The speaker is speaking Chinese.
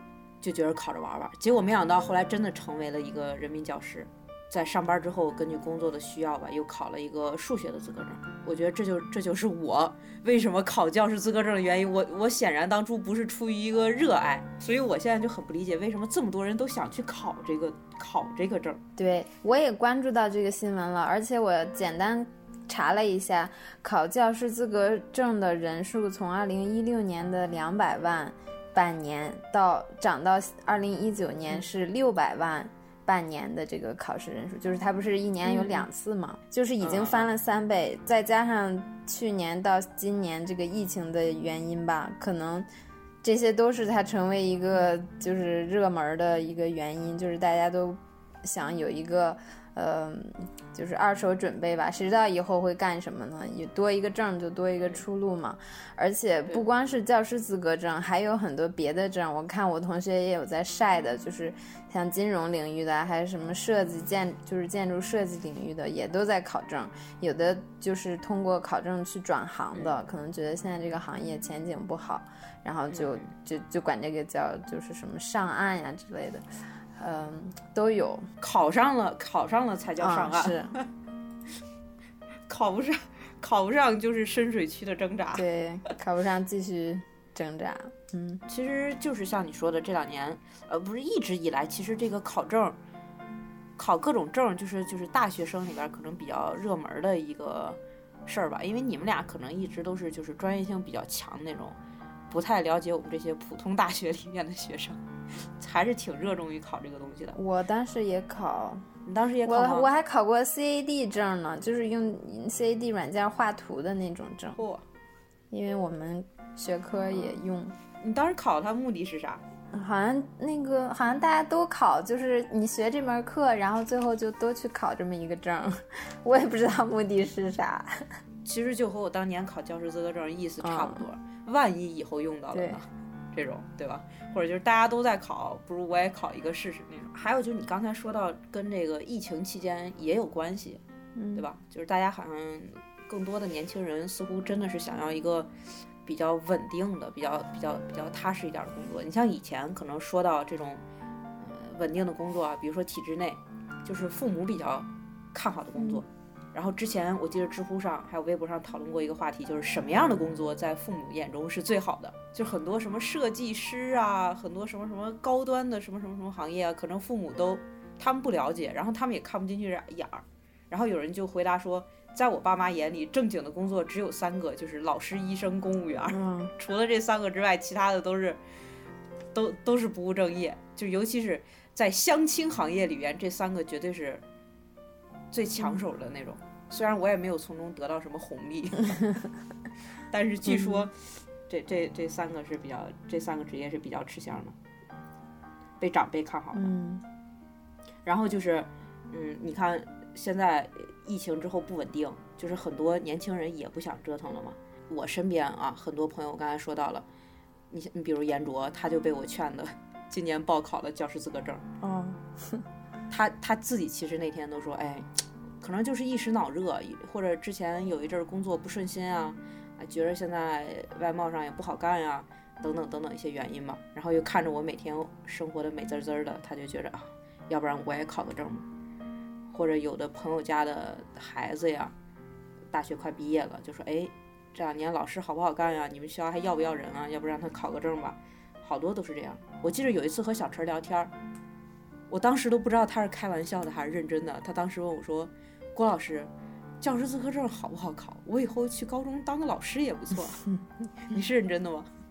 就觉得考着玩玩，结果没想到后来真的成为了一个人民教师，在上班之后，根据工作的需要吧，又考了一个数学的资格证。我觉得这就这就是我为什么考教师资格证的原因。我我显然当初不是出于一个热爱，所以我现在就很不理解为什么这么多人都想去考这个考这个证。对我也关注到这个新闻了，而且我简单查了一下，考教师资格证的人数从二零一六年的两百万。半年到涨到二零一九年是六百万半年的这个考试人数，就是它不是一年有两次嘛，就是已经翻了三倍，再加上去年到今年这个疫情的原因吧，可能这些都是它成为一个就是热门的一个原因，就是大家都想有一个。嗯，就是二手准备吧，谁知道以后会干什么呢？也多一个证就多一个出路嘛。而且不光是教师资格证，还有很多别的证。我看我同学也有在晒的，就是像金融领域的，还是什么设计建，就是建筑设计领域的，也都在考证。有的就是通过考证去转行的，可能觉得现在这个行业前景不好，然后就就就管这个叫就是什么上岸呀之类的。嗯，都有考上了，考上了才叫上岸，是 考不上，考不上就是深水区的挣扎。对，考不上继续挣扎。嗯，其实就是像你说的，这两年，呃，不是一直以来，其实这个考证，考各种证，就是就是大学生里边可能比较热门的一个事儿吧。因为你们俩可能一直都是就是专业性比较强那种，不太了解我们这些普通大学里面的学生。还是挺热衷于考这个东西的。我当时也考，你当时也考我我还考过 CAD 证呢，就是用 CAD 软件画图的那种证。嚯！因为我们学科也用。你当时考它目的是啥？好像那个好像大家都考，就是你学这门课，然后最后就都去考这么一个证。我也不知道目的是啥。其实就和我当年考教师资格证意思差不多。万一以后用到了呢？这种，对吧？或者就是大家都在考，不如我也考一个试试那种。还有就是你刚才说到跟这个疫情期间也有关系，嗯，对吧？就是大家好像更多的年轻人似乎真的是想要一个比较稳定的、比较比较比较踏实一点的工作。你像以前可能说到这种呃稳定的工作啊，比如说体制内，就是父母比较看好的工作。然后之前我记得知乎上还有微博上讨论过一个话题，就是什么样的工作在父母眼中是最好的？就很多什么设计师啊，很多什么什么高端的什么什么什么行业啊，可能父母都他们不了解，然后他们也看不进去眼儿。然后有人就回答说，在我爸妈眼里，正经的工作只有三个，就是老师、医生、公务员。嗯，除了这三个之外，其他的都是都都是不务正业。就尤其是在相亲行业里边，这三个绝对是最抢手的那种。虽然我也没有从中得到什么红利，但是据说这这这三个是比较，这三个职业是比较吃香的，被长辈看好的。嗯然后就是，嗯，你看现在疫情之后不稳定，就是很多年轻人也不想折腾了嘛。我身边啊，很多朋友刚才说到了，你你比如严卓，他就被我劝的，今年报考了教师资格证。哦，他他自己其实那天都说，哎，可能就是一时脑热，或者之前有一阵儿工作不顺心啊，啊，觉得现在外贸上也不好干呀、等等等等一些原因吧。然后又看着我每天生活的美滋滋的，他就觉着啊，要不然我也考个证吧。或者有的朋友家的孩子呀，大学快毕业了，就说，哎，这两年老师好不好干呀？你们学校还要不要人啊？要不让他考个证吧。好多都是这样。我记得有一次和小陈聊天儿，我当时都不知道他是开玩笑的还是认真的。他当时问我说：“郭老师，教师资格证好不好考？我以后去高中当个老师也不错。”你是认真的吗？